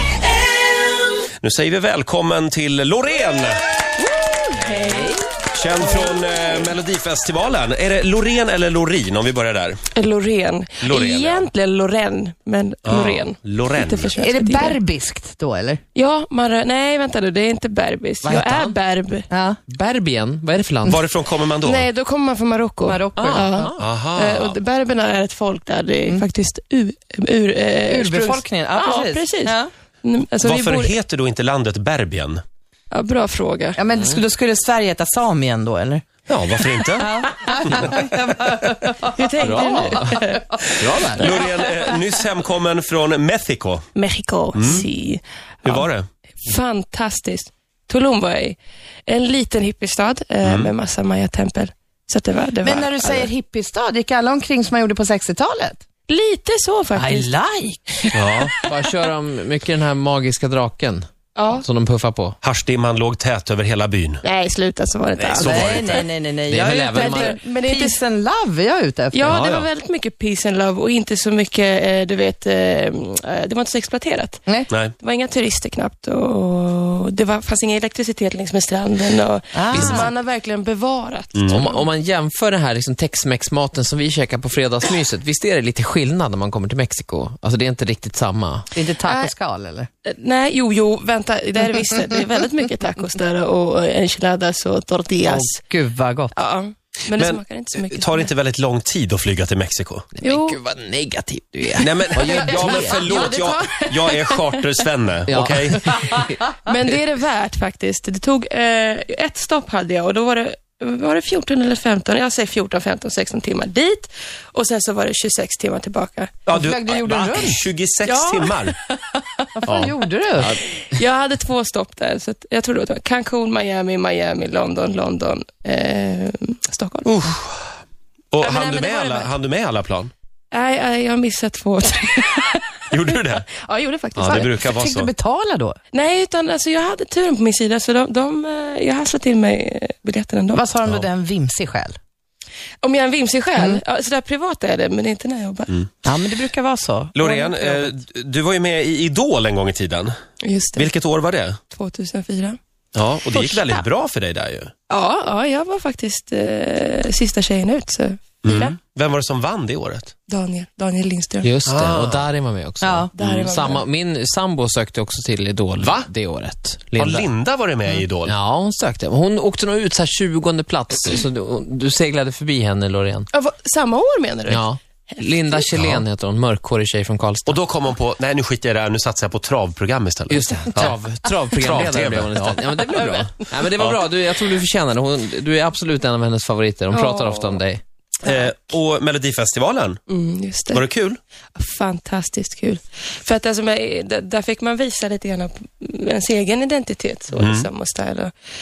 Nu säger vi välkommen till Loreen! Hej. Känd från eh, Melodifestivalen. Är det Loreen eller Lorin om vi börjar där? Loreen. Loreen, ja. Egentligen Loreen, men Loreen. Loreen. Inte försvenskat Är det tidigare. berbiskt då eller? Ja, man rör, nej vänta nu, det är inte berbis. Vad Jag heter är han? berb. Ja. Berbien, vad är det för land? Varifrån kommer man då? Nej, då kommer man från Marocko. Marocko, Ja. Aha. Eh, Och berberna är ett folk där, det är faktiskt ur, ur, eh, Urbefolkningen, ja, Ja, precis. precis. Ja. ursprungs- Alltså, vi Varför bor, heter då inte landet Berbien? ja, bra fråga. Ja, men skulle, då skulle Sverige heta Samien då eller? Ja, varför inte? Hur tänkte du nu? Bra där. Loreen, eh, nyss hemkommen från Mexiko. Mexico, si. Hur var det? Fantastiskt. Tulum var jag i. En liten hippiestad eh, med massa maya-tempel. Så att det var, det Men var när du säger hippiestad, gick alla omkring som man gjorde på 60-talet? Lite så I faktiskt. like! Ja. Bara kör de mycket den här magiska draken Ja. som de puffar på? Haschdimman låg tät över hela byn. Nej, sluta så var det inte alls. Så var det nej, inte. nej, nej, nej, nej. Det är Jag väl är ute även efter man- Men det är inte- peace and love, är jag ute efter. Ja, det ja. var väldigt mycket peace and love och inte så mycket, eh, du vet, eh, eh, det var inte så exploaterat. Nej. Nej. Det var inga turister knappt och det var, fanns ingen elektricitet längs med stranden. Och Ah. så man har verkligen bevarat. Om, man- om man jämför den här liksom Tex-Mex-maten som vi käkar på fredagsmyset, visst är det lite skillnad när man kommer till Mexiko? Alltså det är inte riktigt samma. Det är inte tacoskal eller? Eh, Nej, jo, jo, vänta, det är visst det. Det är väldigt mycket tacos där och eh, enchiladas och tortillas. Gud vad gott. Ja, men det Men, smakar inte så mycket. Tar som det inte väldigt lång tid att flyga till Mexiko? Jo. Men gud vad negativ du är. Nej men, Vad gör ja, det? men Ja, förlåt, det jag, tar- jag är chartersvenne. Ja. Okej? Men det är det värt faktiskt. Det tog, eh, ett stopp hade jag och då var det, var det 14 eller 15, jag säger 14, 15, 16 timmar dit och sen så var det 26 timmar tillbaka. Ja, flög du jorden va? runt? 26 Ja. timmar? Vad gjorde du? Jag hade två stopp där, så att jag tror det var Cancun, Miami, Miami, London, London, eh, Stockholm. Och men hann, nej, du men det med var det alla, värt. hann du med alla plan? Nej, nej, jag har missat två, tre. Gjorde du det? Ja, jag gjorde faktiskt Ja, det det. brukar vara Fick du så. betala då? Nej, utan alltså, jag hade turen på min sida, så de, de, eh, jag hasslade till mig eh, biljetten ändå. Vad sa de då, den vimsig själ? Om jag är en vimsig själ, ja, sådär privat är det, men inte när jag jobbar. Mm. Ja, men det brukar vara så. Loreen, eh, du var ju med i Idol en gång i tiden. Just det, Vilket år var det? 2004. Ja, och det gick Första. väldigt bra för dig där ju. Ja, ja jag var faktiskt eh, sista tjejen ut. Så. Fyra. Mm. Vem var det som vann det året? Daniel, Daniel Lindström. Just det, Ah. och Darin var med också. Mm. Ja, Darin var med. Samma, min sambo sökte också till Idol Va? det året. Linda. Mm. Har Linda varit med i Idol? Ja, hon sökte. Hon åkte nog ut så här 20 plats, så du, du seglade förbi henne, Loreen. Ja, vad- samma år menar du? Ja. Linda Källén heter hon, mörkhårig tjej från Karlstad. Och då kom hon på, nej nu skiter jag i det här, nu satsar jag på travprogram istället. Just det, trav, travprogramledare Trav-tv. blev hon istället. Ja, men det blev bra. Ja, men det var bra, du, jag tror du förtjänar det. Hon, du är absolut en av hennes favoriter. Hon pratar Åh. ofta om dig. Eh, och Melodifestivalen, Mm, just det. var det kul? Fantastiskt kul. För att alltså, med- d- där fick man visa lite grann på ens egen identitet så, Mm. liksom, och style. och-